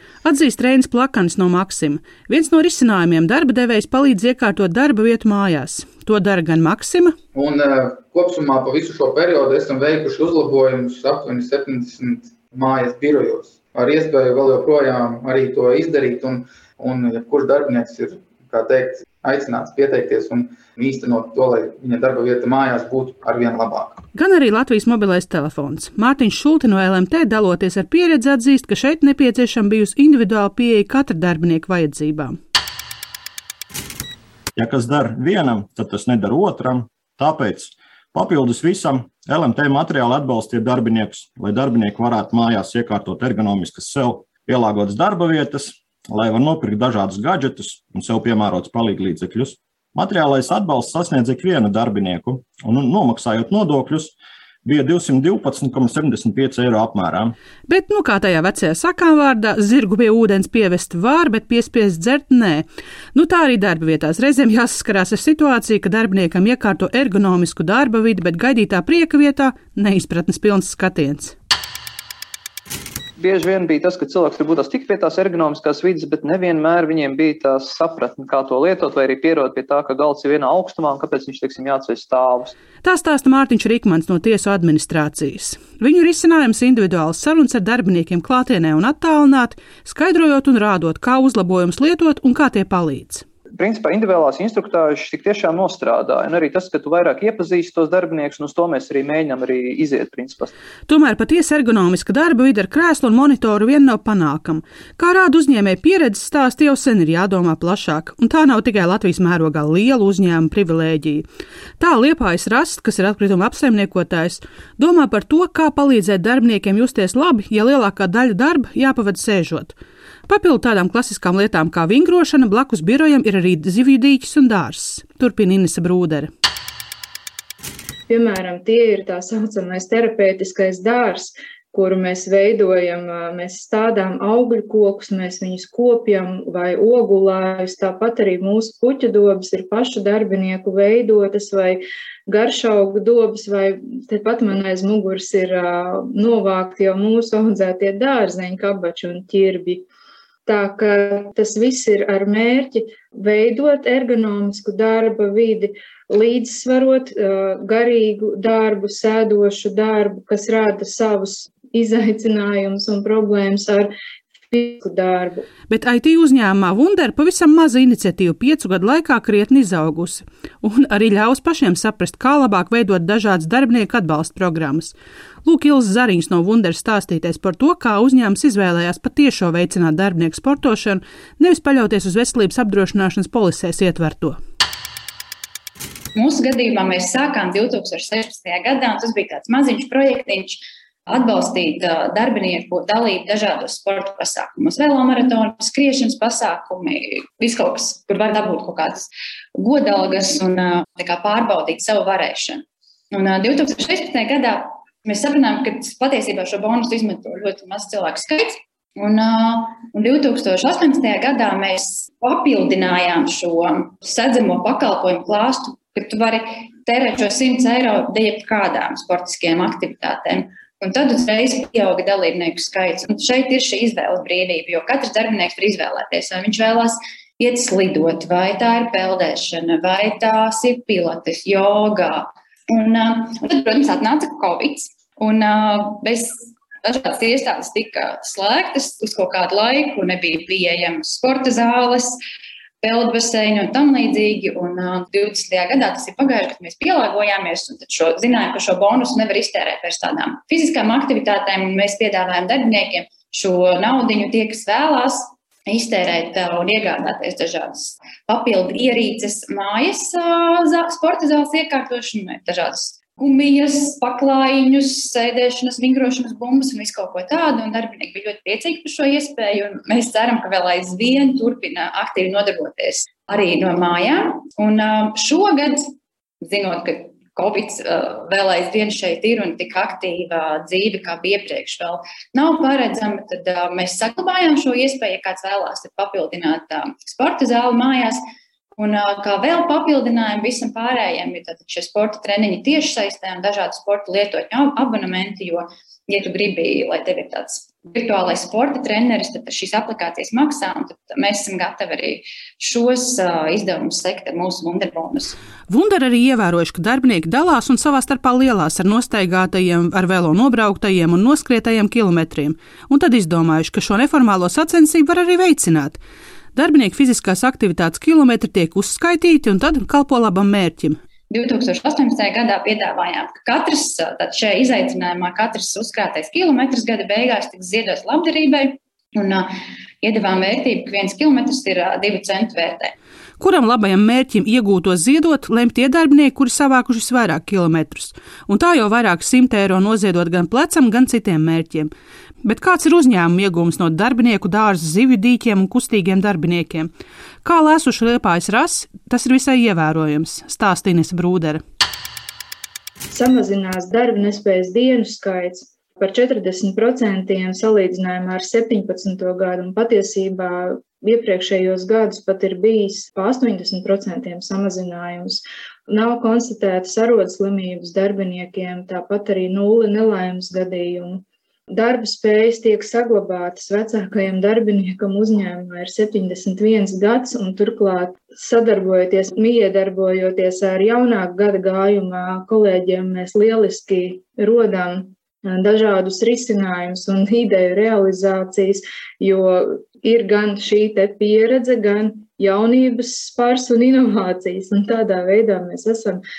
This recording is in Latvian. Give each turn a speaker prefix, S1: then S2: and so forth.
S1: Atzīst Reinis Plakans no Maksima. Viens no risinājumiem darba devējs palīdz iekārtot darba vietu mājās. To dara gan Maksima.
S2: Un, uh, kopumā pa visu šo periodu esam veikuši uzlabojumus aptuveni 70 mājas birojos. Ar iespēju vēl joprojām arī to izdarīt, un, un ja kurš darbinieks ir, kā teikt, aicināts pieteikties un īstenot to, lai viņa darba vieta mājās būtu arvien labāka.
S1: Gan arī Latvijas mobilais telefons. Mārtiņš Šulti no LMT daloties ar pieredzi atzīst, ka šeit nepieciešama bijusi individuāla pieeja katra darbinieka vajadzībām.
S3: Ja kas dara vienam, tad tas nedara otram. Tāpēc papildus visam LMT materiāli atbalstiet darbiniekus, lai darbinieki varētu mājās iekārtot ergonomiskas sev pielāgotas darba vietas, lai var nopirkt dažādus gadgetus un sev piemērotus palīglīdzekļus. Materiālais atbalsts sasniedz ikvienu darbinieku, un nomaksājot nodokļus, bija 212,75 eiro apmērā.
S1: Bet, nu, kā tajā vecajā sakāvārdā, zirgu pie ūdens pievest var, bet piespiest dzert nē. Nu, tā arī darba vietās. Reizēm jāsaskarās ar situāciju, ka darbiniekam iekārto ergonomisku darba vidi, bet gaidītā prieka vietā neizpratnes pilns skatiens
S4: bieži vien bija tas, ka cilvēks tur būtās tik pie tās ergonomiskās vidas, bet nevienmēr viņiem bija tā sapratne, kā to lietot, vai arī pierod pie tā, ka galds ir vienā augstumā un kāpēc viņš, teiksim, jāatceļ stāvus.
S1: Tā stāsta Mārtiņš Rikmans no tiesu administrācijas. Viņu risinājums individuāls sarunas ar darbiniekiem klātienē un attālināti, skaidrojot un rādot, kā uzlabojumus lietot un kā tie palīdz
S4: principā individuālās instruktāžas tik tiešām nostrādāja. Un arī tas, ka tu vairāk iepazīsti tos darbiniekus, un uz to mēs arī mēģinām arī iziet. Principā.
S1: Tomēr patiesi ergonomiska darba vide ar krēslu un monitoru vien nav panākama. Kā rāda uzņēmēja pieredzes stāsts, jau sen ir jādomā plašāk, un tā nav tikai Latvijas mērogā liela uzņēmuma privilēģija. Tā liepājas rast, kas ir atkrituma apsaimniekotājs, domā par to, kā palīdzēt darbiniekiem justies labi, ja lielākā daļa darba jāpavada sēžot. Papildu tādām klasiskām lietām kā vingrošana, blakus birojam ir arī zivju dīķis un dārzs. Turpina Inese Brūdere.
S5: Piemēram, tie ir tā saucamais terapeitiskais dārzs, kuru mēs veidojam, mēs stādām augļu kokus, mēs viņus kopjam vai ogulājus. Tāpat arī mūsu puķu dobas ir pašu darbinieku veidotas vai garšaugu dobas, vai tepat man aiz muguras ir novākti jau mūsu audzētie dārzeņi, kabači un ķirbi. Tā ka tas viss ir ar mērķi veidot ergonomisku darba vidi, līdzsvarot garīgu darbu, sēdošu darbu, kas rada savus izaicinājumus un problēmas ar fizisku darbu.
S1: Bet IT uzņēmumā Wunder pavisam maza iniciatīva piecu gadu laikā krietni izaugusi un arī ļaus pašiem saprast, kā labāk veidot dažādas darbinieku atbalsta programmas. Lūk, Ilza Zariņš no Wunders stāstīties par to, kā uzņēmums izvēlējās patiešo veicināt darbinieku sportošanu, nevis paļauties uz veselības apdrošināšanas polisēs ietverto.
S6: Mūsu gadījumā mēs sākām 2016. gadā, un tas bija tāds maziņš projektiņš, atbalstīt darbinieku dalību dažādos sporta pasākumos, velomaratonu, skriešanas pasākumi, viss kaut kas, kur var dabūt kaut kādas godalgas un kā, pārbaudīt savu varēšanu. Un 2016. gadā Mēs sapratām, ka patiesībā šo bonusu izmanto ļoti maz cilvēku skaits. Un, un 2018. gadā mēs papildinājām šo sedzamo pakalpojumu klāstu, ka tu vari tērēt šo 100 eiro jebkādām sportiskajām aktivitātēm. Un tad uzreiz pieauga dalībnieku skaits. Un šeit ir šī izvēles brīvība, jo katrs darbinieks var izvēlēties, vai viņš vēlās iet slidot, vai tā ir peldēšana, vai tās ir pilates, jogā, Un, uh, un tad, protams, atnāca Covid. Un bez dažādas iestādes tika slēgtas uz kaut kādu laiku, nebija pieejamas sporta zāles, peldbaseini un tam līdzīgi. Un 20. gadā tas ir pagājuši, kad mēs pielāgojāmies un šo, zinājām, ka šo bonusu nevar iztērēt pēc tādām fiziskām aktivitātēm. Mēs piedāvājam darbiniekiem šo naudu, tie, kas vēlās, iztērēt un iegādāties dažādas papildu ierīces mājas, sporta zāles iekārtošanai, dažādas gumijas, paklājiņus, sēdēšanas, vingrošanas bumbas un visu kaut ko tādu. Un darbinieki bija ļoti priecīgi par šo iespēju. Mēs ceram, ka vēl aizvien turpina aktīvi nodarboties arī no mājām. Un šogad, zinot, ka Covid vēl aizvien šeit ir un tik aktīva dzīve kā bija iepriekš vēl nav paredzama, tad mēs saglabājām šo iespēju, ja kāds vēlās papildināt sporta zāli mājās. Un kā vēl papildinājumu visam pārējiem, ir šie sporta treniņi tiešsaistē un dažādi sporta lietotņu abonementi, jo, ja tu gribi, lai tev ir tāds virtuālais sporta treneris, tad šīs aplikācijas maksā, un mēs esam gatavi arī šos uh, izdevumus sekt ar mūsu Wunderbonus.
S1: Wunder arī ievērojuši, ka darbinieki dalās un savā starpā lielās ar nostaigātajiem, ar velo nobrauktajiem un noskrietajiem kilometriem, un tad izdomājuši, ka šo neformālo sacensību var arī veicināt. Darbinieku fiziskās aktivitātes kilometri tiek uzskaitīti un tad kalpo labam mērķim
S6: 2018. gadā piedāvājām, ka katrs šajā izaicinājumā, katrs uzkrātais kilometrs gada beigās tiks ziedots labdarībai, un uh, iedavām vērtību, ka viens kilometrs ir divu centu vērtē.
S1: Kuram labajam mērķim iegūto ziedot, lem tie darbinieki, kuri savākuši vairāk kilometrus, un tā jau vairāk simt eiro noziedot gan plecam, gan citiem mērķiem. Bet kāds ir uzņēmuma iegūms no darbinieku dārza, zivju dīķiem un kustīgiem darbiniekiem? Kā lēsuši liepājas rasi, tas ir visai ievērojams, stāsta Inese Brūdere.
S5: Samazinās darba nespējas dienu skaits par 40% salīdzinājumā ar 17. gadu, un patiesībā iepriekšējos gadus pat ir bijis pa 80% samazinājums. Nav konstatētas arodslimības darbiniekiem, tāpat arī nulle nelaimes gadījumu. Darba spējas tiek saglabātas vecākajam darbiniekam uzņēmumā ir 71 gads, un turklāt sadarbojoties, miedarbojoties ar jaunāku gada gājumā kolēģiem, mēs lieliski rodam dažādus risinājumus un ideju realizācijas, jo ir gan šī pieredze, gan jaunības spars un inovācijas. Un tādā veidā mēs esam